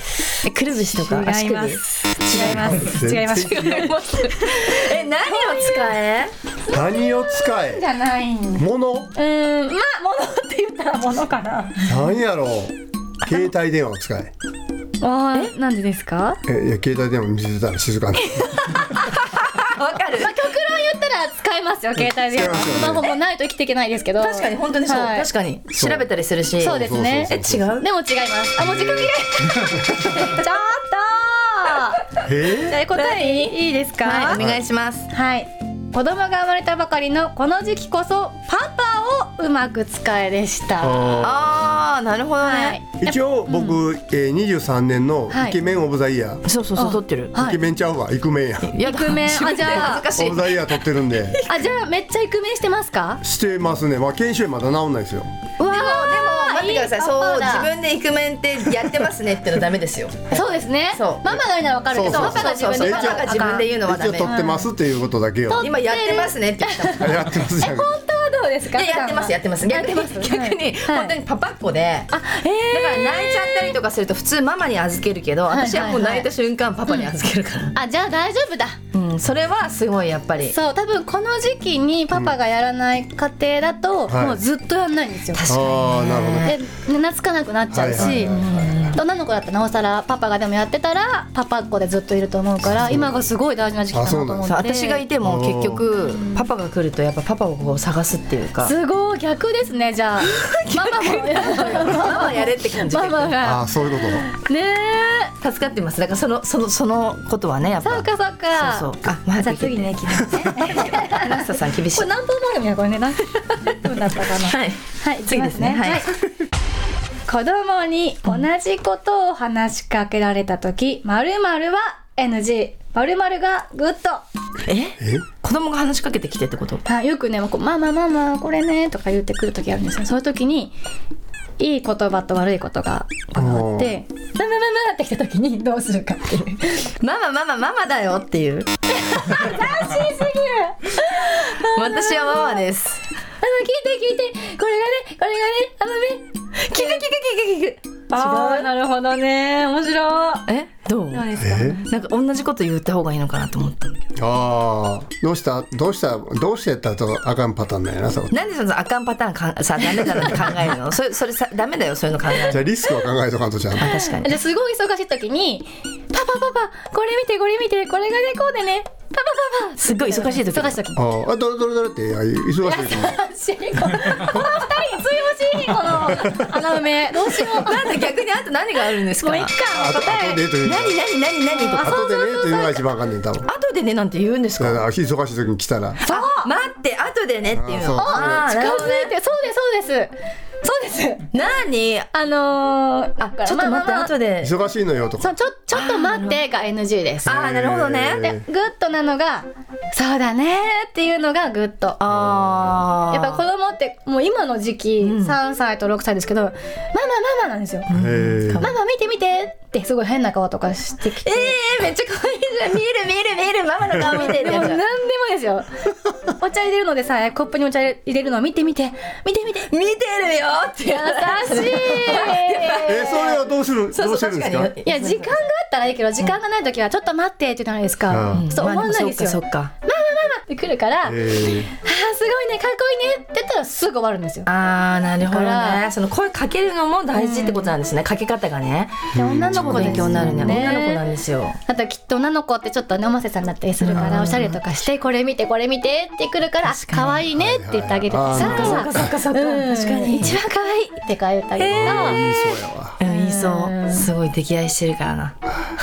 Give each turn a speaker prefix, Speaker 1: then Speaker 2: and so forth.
Speaker 1: えくるぶしとか
Speaker 2: 違
Speaker 1: 足
Speaker 2: い
Speaker 1: 首
Speaker 2: ます違います違います
Speaker 3: 全
Speaker 2: 違います
Speaker 1: え何を使え
Speaker 3: 何を使え
Speaker 2: じゃないん
Speaker 3: 物
Speaker 2: うーん、まあ、物って言ったら物かな。
Speaker 3: 何やろう携帯電話を使え
Speaker 2: ああ、なんでですか。
Speaker 3: えいや携帯電話見せてたら静かに
Speaker 1: わかる
Speaker 2: まあ、極論言ったら使えますよ、携帯
Speaker 3: 使
Speaker 2: 電話。
Speaker 3: えますよね
Speaker 2: スマホもないと生きていけないですけど。
Speaker 1: 確かに本当にそう、
Speaker 2: はい
Speaker 1: 確かに
Speaker 3: そ
Speaker 1: 調
Speaker 3: う
Speaker 1: べたりするし
Speaker 2: そうですね
Speaker 3: そうそうそう
Speaker 1: え違う
Speaker 2: でも違います。あ、もう時間切れ。 ちょっと。
Speaker 3: え
Speaker 2: じゃあ、答えいい、いいですか。
Speaker 1: はいお
Speaker 2: はい。
Speaker 1: 願いします
Speaker 2: 子供が生まれたばかりのこの時期こそパパをうまく使えでした。
Speaker 3: あ
Speaker 1: ああなるほどね、
Speaker 2: はい。
Speaker 3: ー一応僕、えー、23年のイケメンオブザイヤー、
Speaker 1: そうそうそう撮ってる
Speaker 2: はい
Speaker 3: イケメンちゃうわイクメンや
Speaker 1: いや
Speaker 2: イクメン
Speaker 1: 自分で
Speaker 2: あじゃあ
Speaker 1: 恥ずかし
Speaker 3: オ
Speaker 1: い
Speaker 3: ブザイヤー取ってるんで
Speaker 2: あ、じゃあめっちゃイクメンしてますか？
Speaker 3: してますねまあ研修医まだ治んないですよ
Speaker 2: うわーでも
Speaker 1: 待っててくださいそう自分でイクメンってやってますねってのダメ ですよ
Speaker 2: そうですね
Speaker 1: そう
Speaker 2: ママが言うならわかるけど
Speaker 3: そう
Speaker 2: パ
Speaker 3: そう
Speaker 2: パが自分で
Speaker 3: そう
Speaker 1: パパが自分で言うのはダ
Speaker 3: 一応
Speaker 1: メ
Speaker 3: 撮ってますっていうことだけを
Speaker 1: 今やってますねって言 ったもん
Speaker 3: あやってますじゃん
Speaker 2: 本当はどうですか
Speaker 1: いややってますやってます逆
Speaker 2: やって
Speaker 1: に
Speaker 2: ます
Speaker 1: 逆に
Speaker 2: はい
Speaker 1: 本当にパパっ子で
Speaker 2: あ
Speaker 1: だから
Speaker 2: え
Speaker 1: 泣いちゃったりとかすると普通ママに預けるけど
Speaker 2: いはいはい
Speaker 1: 私はもう泣いた瞬間パパに預けるから
Speaker 2: ー、あじゃあ大丈夫だ
Speaker 1: うん、それはすごいやっぱり
Speaker 2: そう多分この時期にパパがやらない家庭だと、
Speaker 3: はい
Speaker 2: もうずっとやんないんですよ、
Speaker 3: ああなるほど
Speaker 2: で懐かなくなっちゃうし、
Speaker 3: はいはいはいはい
Speaker 2: 女の子だったらなおさらパパがでもやってたらパパっ子でずっといると思うから今がすごい大事な時期だなと思って
Speaker 1: そう私がいても結局パパが来るとやっぱパパをこう探すっていうか
Speaker 2: すごい逆ですね じゃあママも
Speaker 1: ママやれって感じで
Speaker 2: ママ
Speaker 3: あ
Speaker 2: が
Speaker 3: あそういうこと
Speaker 2: ねえ
Speaker 1: 助かってますだからそのそのそのことはねやっぱ
Speaker 2: そうかそうか
Speaker 1: そうそうあま
Speaker 2: じゃ
Speaker 1: だ
Speaker 2: あ次ねき
Speaker 1: ラスタさん厳しい
Speaker 2: これ何分番組やこれね 何何分だったかな
Speaker 1: はい
Speaker 2: はい、
Speaker 1: 次ですね
Speaker 2: いきます
Speaker 1: はい
Speaker 2: 子供に同じことを話しかけられた時、まるまるは NG、まるまるがグッド。
Speaker 1: え
Speaker 3: え
Speaker 1: 子供が話しかけてきてってこと
Speaker 2: あよくね、こうママママこれねとか言ってくる時あるんですよ。そういう時に。いい言葉と悪いことがあって、ママママって来た時にどうするかっ ていう。
Speaker 1: ママママママだよっていう私はママです
Speaker 2: あの、聞いて聞いて、これがね、これがね、あのね、聞く聞く聞く聞く。ああ、なるほどね、面白い。
Speaker 1: えどう
Speaker 2: どうですか
Speaker 3: え
Speaker 1: なんか同じこと言った方がいいのかなと思ったんだけど
Speaker 3: ああどうしたどうしたどうしてやったらとあかんパターンだよなそこ
Speaker 1: なんでそのあかんパターンかんさダメだなって考え るのそれそれさダメだよそういうの考え
Speaker 3: じ
Speaker 1: る
Speaker 3: ゃあリスクを考えとかんとじゃん
Speaker 1: の確かに
Speaker 2: じゃあすごい忙しい時に「パパパパこれ見てこれ見てこれがねこうでねパパパパ」
Speaker 1: すっごい忙しい時
Speaker 2: 忙しい時に
Speaker 3: あーあどれどれどれっていや忙しいけど
Speaker 2: しいこの二人ついもしいこの穴埋めどうしよう
Speaker 1: なんで逆にあと何があるんです
Speaker 2: も
Speaker 1: か
Speaker 2: ういっ
Speaker 1: 後
Speaker 3: あ
Speaker 2: か
Speaker 3: と
Speaker 2: 答
Speaker 3: 後で
Speaker 2: え
Speaker 3: という
Speaker 1: 何何何とか
Speaker 3: 後でねというのが一番あかんねん多分
Speaker 1: 後でねなんて言うんです
Speaker 3: だか
Speaker 1: から
Speaker 3: 忙しい時に来たら
Speaker 1: あ待って後でねっていう
Speaker 3: そう
Speaker 1: のあーなる
Speaker 2: 近
Speaker 1: ほど
Speaker 2: づいてそうですそうですそうです
Speaker 1: 何
Speaker 2: あのー、
Speaker 1: あちょっと待って
Speaker 2: まあまあまあ
Speaker 1: 後で
Speaker 3: 忙しいのよとか
Speaker 2: そうちょちょっと待ってが NG です
Speaker 1: あーなるほどね
Speaker 3: え
Speaker 2: グッドなのがそうだねっていうのがグッド
Speaker 1: あー
Speaker 2: やっぱ子供ってもう今の時期3歳と6歳ですけど、ママママなんですよ、
Speaker 3: ーえー
Speaker 2: ママ見て見てってすごい変な顔とかしてきて、
Speaker 1: えー、めっちゃ可愛いじゃん見える見える見えるママの顔見てる
Speaker 2: で
Speaker 1: や
Speaker 2: も
Speaker 1: つ
Speaker 2: 何でもで すよお茶入れるのでさコップにお茶入れるのを見て見て見て見て
Speaker 1: 見てるよってやつ
Speaker 2: 優しい
Speaker 3: えーそれをどうするどうしてるんですか
Speaker 2: いや時間があったらいいけど時間がない時はちょっと待ってって言うじゃないですか、
Speaker 3: うん
Speaker 2: そう思わないんですよ、
Speaker 1: そっかそっか
Speaker 2: ママって来るから、
Speaker 3: え
Speaker 2: あ
Speaker 3: ー
Speaker 2: あーすごいねかっこいいねって言ったらすぐ終わるんですよ
Speaker 1: あーなるほど
Speaker 2: だから
Speaker 1: ねその声かけるのも大事ってことなんですね、かけ方がね
Speaker 2: で女の
Speaker 1: 超
Speaker 2: 子で
Speaker 1: 勉
Speaker 2: すよ
Speaker 1: 強になるね
Speaker 2: ね
Speaker 1: 女の子なんですよ
Speaker 2: あときっと女の子ってちょっとねおませさんだったりするからおしゃれとかしてこれ見てこれ見てってくるから
Speaker 1: 確かに
Speaker 2: 可愛いねって言ってあげると
Speaker 3: はいはい
Speaker 2: か
Speaker 1: そっかそっかそっか
Speaker 2: うん
Speaker 1: 確かに
Speaker 2: 一番可愛いって言ってあげる
Speaker 3: いいそうやわ
Speaker 1: うん言いそうすごい溺愛してるからな
Speaker 2: と